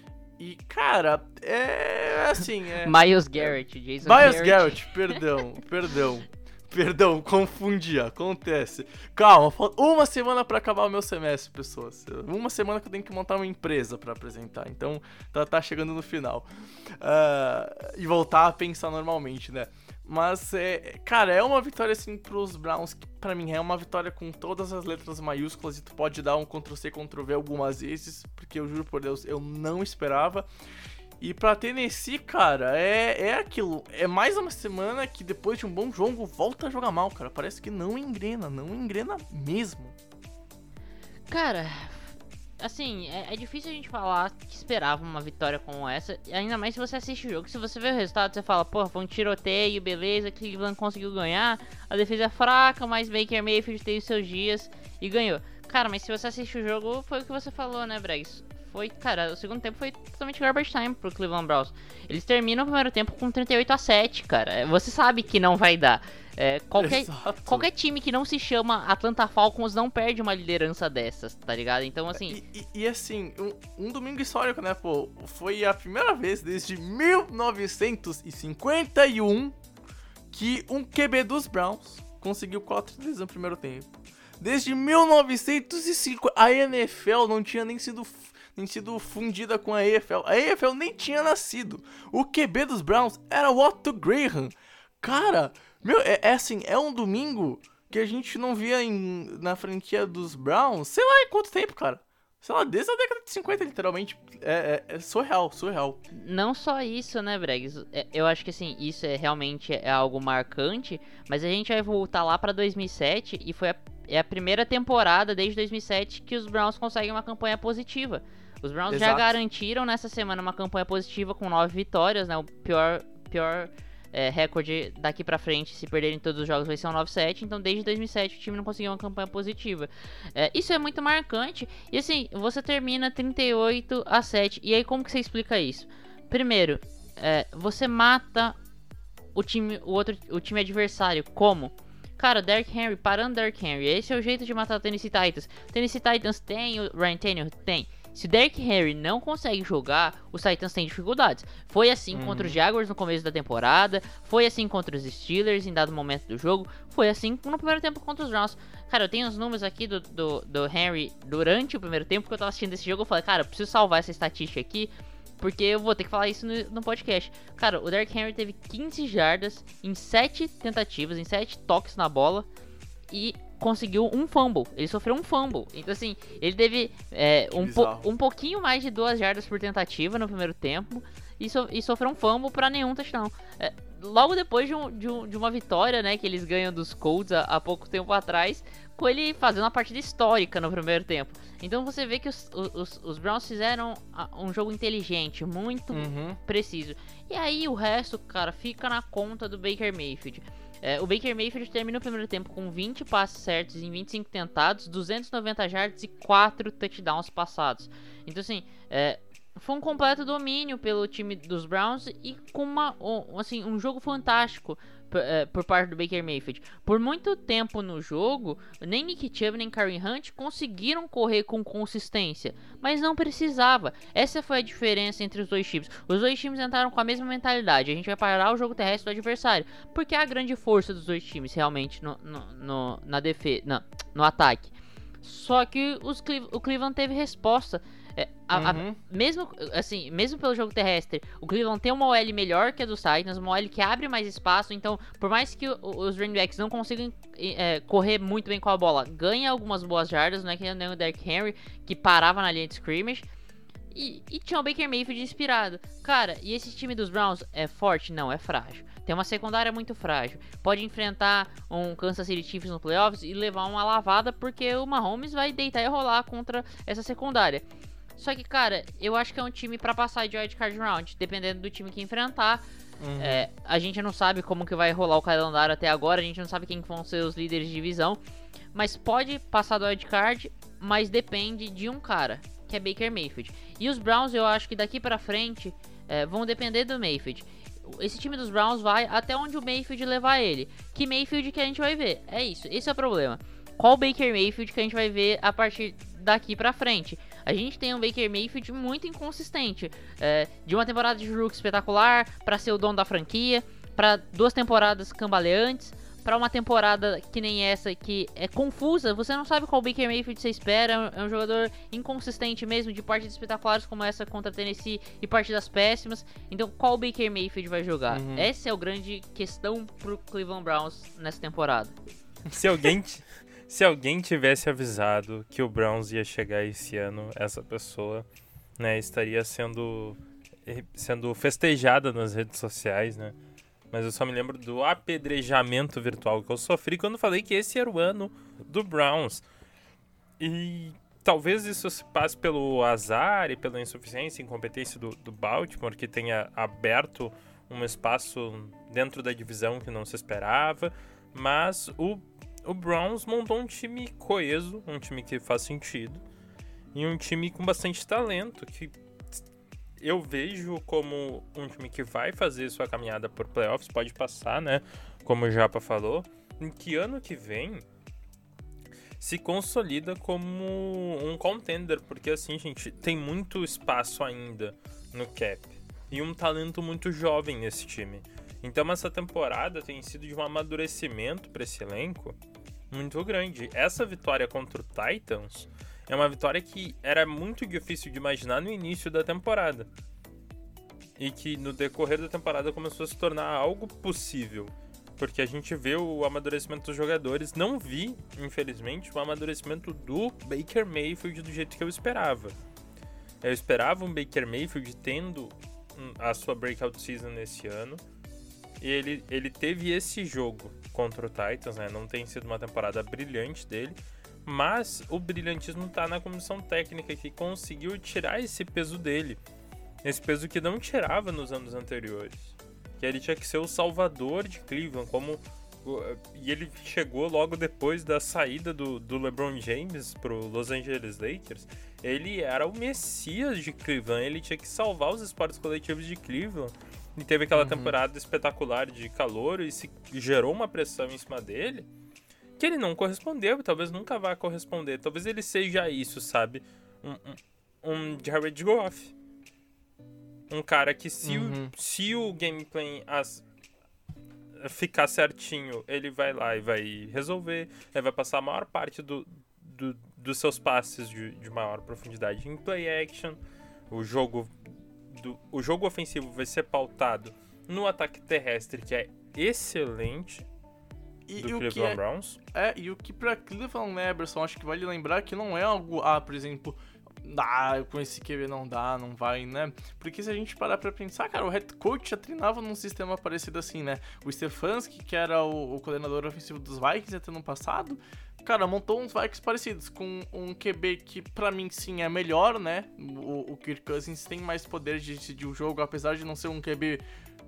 E, cara, é assim. É... Miles Garrett, Jason Miles Garrett. Garrett, perdão, perdão. Perdão, confundi, acontece. Calma, falta uma semana pra acabar o meu semestre, pessoas. Uma semana que eu tenho que montar uma empresa pra apresentar. Então, tá, tá chegando no final. Uh, e voltar a pensar normalmente, né? Mas, é, cara, é uma vitória, assim, pros Browns, que pra mim é uma vitória com todas as letras maiúsculas e tu pode dar um Ctrl-C, Ctrl-V algumas vezes, porque eu juro por Deus, eu não esperava. E pra Tennessee, cara, é, é aquilo. É mais uma semana que depois de um bom jogo volta a jogar mal, cara. Parece que não engrena, não engrena mesmo. Cara, assim, é, é, difícil a gente falar que esperava uma vitória como essa. Ainda mais se você assiste o jogo. Se você vê o resultado, você fala, pô, foi um tiroteio, beleza, Cleveland conseguiu ganhar. A defesa é fraca, mas Baker Mayfield teve seus dias e ganhou. Cara, mas se você assiste o jogo, foi o que você falou, né, Bregs? Foi, cara, o segundo tempo foi totalmente garbage time pro Cleveland Browns. Eles terminam o primeiro tempo com 38 a 7, cara. Você sabe que não vai dar. É, qualquer, qualquer time que não se chama Atlanta Falcons não perde uma liderança dessas, tá ligado? Então, assim. E, e, e assim, um, um, domingo histórico, né, pô? Foi a primeira vez desde 1951 que um QB dos Browns conseguiu 4 vezes no primeiro tempo. Desde 1905, a NFL não tinha nem sido nem sido fundida com a EFL. A EFL nem tinha nascido. O QB dos Browns era o Otto Graham. Cara, meu, é, é assim, é um domingo que a gente não via em, na franquia dos Browns, sei lá em quanto tempo, cara. Sei lá, desde a década de 50, literalmente. É, é, é surreal, surreal. Não só isso, né, Bregs? É, eu acho que, assim, isso é realmente é algo marcante, mas a gente vai voltar lá pra 2007 e foi a, é a primeira temporada desde 2007 que os Browns conseguem uma campanha positiva. Os Browns Exato. já garantiram nessa semana uma campanha positiva com nove vitórias, né? O pior, pior é, recorde daqui para frente, se perderem todos os jogos, vai ser um 9-7. Então, desde 2007, o time não conseguiu uma campanha positiva. É, isso é muito marcante. E assim, você termina 38 a 7. E aí, como que você explica isso? Primeiro, é, você mata o time, o outro, o time adversário. Como? Cara, Derrick Henry parando Derrick Henry. Esse é o jeito de matar o Tennessee Titans. Tennessee Titans tem o Ryan Tannehill? Tem. Se Derrick Henry não consegue jogar, os Titans têm dificuldades. Foi assim uhum. contra os Jaguars no começo da temporada, foi assim contra os Steelers em dado momento do jogo, foi assim no primeiro tempo contra os Browns. Cara, eu tenho os números aqui do, do, do Henry durante o primeiro tempo que eu tava assistindo esse jogo. Eu falei, cara, eu preciso salvar essa estatística aqui, porque eu vou ter que falar isso no, no, podcast. Cara, o Derrick Henry teve 15 jardas em 7 tentativas, em 7 toques na bola. E conseguiu um fumble. Ele sofreu um fumble. Então, assim, ele teve é, um, po um pouquinho mais de duas jardas por tentativa no primeiro tempo. E, so e sofreu um fumble para nenhum touchdown. É, logo depois de, um, de, um, de, uma vitória, né, que eles ganham dos Colts há, há, pouco tempo atrás, ele fazendo uma partida histórica no primeiro tempo. Então você vê que os, os, os Browns fizeram um jogo inteligente, muito uhum. preciso. E aí o resto, cara, fica na conta do Baker Mayfield. É, o Baker Mayfield termina o primeiro tempo com 20 passes certos em 25 tentados, 290 jardas e 4 touchdowns passados. Então, assim, é, foi um completo domínio pelo time dos Browns e com uma, um, assim, um jogo fantástico é, por parte do Baker Mayfield. Por muito tempo no jogo, nem Nick Chubb nem Karen Hunt conseguiram correr com consistência, mas não precisava. Essa foi a diferença entre os dois times. Os dois times entraram com a mesma mentalidade: a gente vai parar o jogo terrestre do adversário, porque é a grande força dos dois times realmente no, no, no na defesa, no ataque. Só que os, o Cleveland teve resposta. É, a, uhum. a, mesmo, assim, mesmo pelo jogo terrestre, o Cleveland tem uma OL melhor que a dos Titans, uma OL que abre mais espaço, então, por mais que o, os running backs não consigam é, correr muito bem com a bola, ganha algumas boas jardas, não é que nem o Derrick Henry, que parava na linha de scrimmage, e, e tinha o Baker Mayfield inspirado. Cara, e esse time dos Browns é forte? Não, é frágil. Tem uma secundária muito frágil. Pode enfrentar um Kansas City Chiefs no playoffs e levar uma lavada porque o Mahomes vai deitar e rolar contra essa secundária. Só que, cara, eu acho que é um time para passar de wildcard round, dependendo do time que enfrentar. Uhum. É, a gente não sabe como que vai rolar o calendário até agora, a gente não sabe quem vão ser os líderes de divisão. Mas pode passar do wildcard, mas depende de um cara, que é Baker Mayfield. E os Browns, eu acho que daqui para frente é, vão depender do Mayfield. Esse time dos Browns vai até onde o Mayfield levar ele. Que Mayfield que a gente vai ver? É isso, esse é o problema. Qual Baker Mayfield que a gente vai ver a partir daqui pra frente? A gente tem um Baker Mayfield muito inconsistente. É, de uma temporada de rookie espetacular para ser o dono da franquia, para duas temporadas cambaleantes, para uma temporada que nem essa que é confusa, você não sabe qual Baker Mayfield você espera, é um jogador inconsistente mesmo, de partidas espetaculares como essa contra Tennessee e partidas péssimas. Então, qual Baker Mayfield vai jogar? Uhum. Essa é a grande questão pro Cleveland Browns nessa temporada. Se alguém, se alguém tivesse avisado que o Browns ia chegar esse ano, essa pessoa, né, estaria sendo sendo festejada nas redes sociais, né? Mas eu só me lembro do apedrejamento virtual que eu sofri quando falei que esse era o ano do Browns. E talvez isso se passe pelo azar e pela insuficiência e incompetência do, do Baltimore, que tenha aberto um espaço dentro da divisão que não se esperava. Mas o, o Browns montou um time coeso, um time que faz sentido. E um time com bastante talento, que eu vejo como um time que vai fazer sua caminhada por playoffs, pode passar, né? Como o Japa falou, em que ano que vem se consolida como um contender, porque assim, gente, tem muito espaço ainda no cap e um talento muito jovem nesse time. Então essa temporada tem sido de um amadurecimento para esse elenco muito grande. Essa vitória contra o Titans é uma vitória que era muito difícil de imaginar no início da temporada. E que no decorrer da temporada começou a se tornar algo possível. Porque a gente vê o amadurecimento dos jogadores. Não vi, infelizmente, o amadurecimento do Baker Mayfield do jeito que eu esperava. Eu esperava um Baker Mayfield tendo a sua breakout season nesse ano. E ele, ele teve esse jogo contra o Titans, né? Não tem sido uma temporada brilhante dele. Mas o brilhantismo está na comissão técnica que conseguiu tirar esse peso dele. Esse peso que não tirava nos anos anteriores. Que ele tinha que ser o salvador de Cleveland, como. E ele chegou logo depois da saída do, do LeBron James pro Los Angeles Lakers. Ele era o messias de Cleveland. Ele tinha que salvar os esportes coletivos de Cleveland. E teve aquela uhum. temporada espetacular de calor e se gerou uma pressão em cima dele que ele não correspondeu e talvez nunca vá corresponder. Talvez ele seja isso, sabe? Um, um, um Jared Goff. Um cara que se, uhum. o, se o gameplay as, ficar certinho, ele vai lá e vai resolver. Ele vai passar a maior parte do, do dos seus passes de, de maior profundidade em play action. O jogo, do, o jogo ofensivo vai ser pautado no ataque terrestre, que é excelente e, do e Cleveland é, Browns. É, e o que pra Cleveland Eberson, acho que vale lembrar que não é algo, ah, por exemplo, dá, com esse QB não dá, não vai, né? Porque se a gente parar pra pensar, cara, o head coach já treinava num sistema parecido assim, né? O Stefanski, que era o, o coordenador ofensivo dos Vikings até no passado, cara, montou uns Vikings parecidos, com um QB que para mim sim é melhor, né? O, o Kirk Cousins tem mais poder de decidir o jogo, apesar de não ser um QB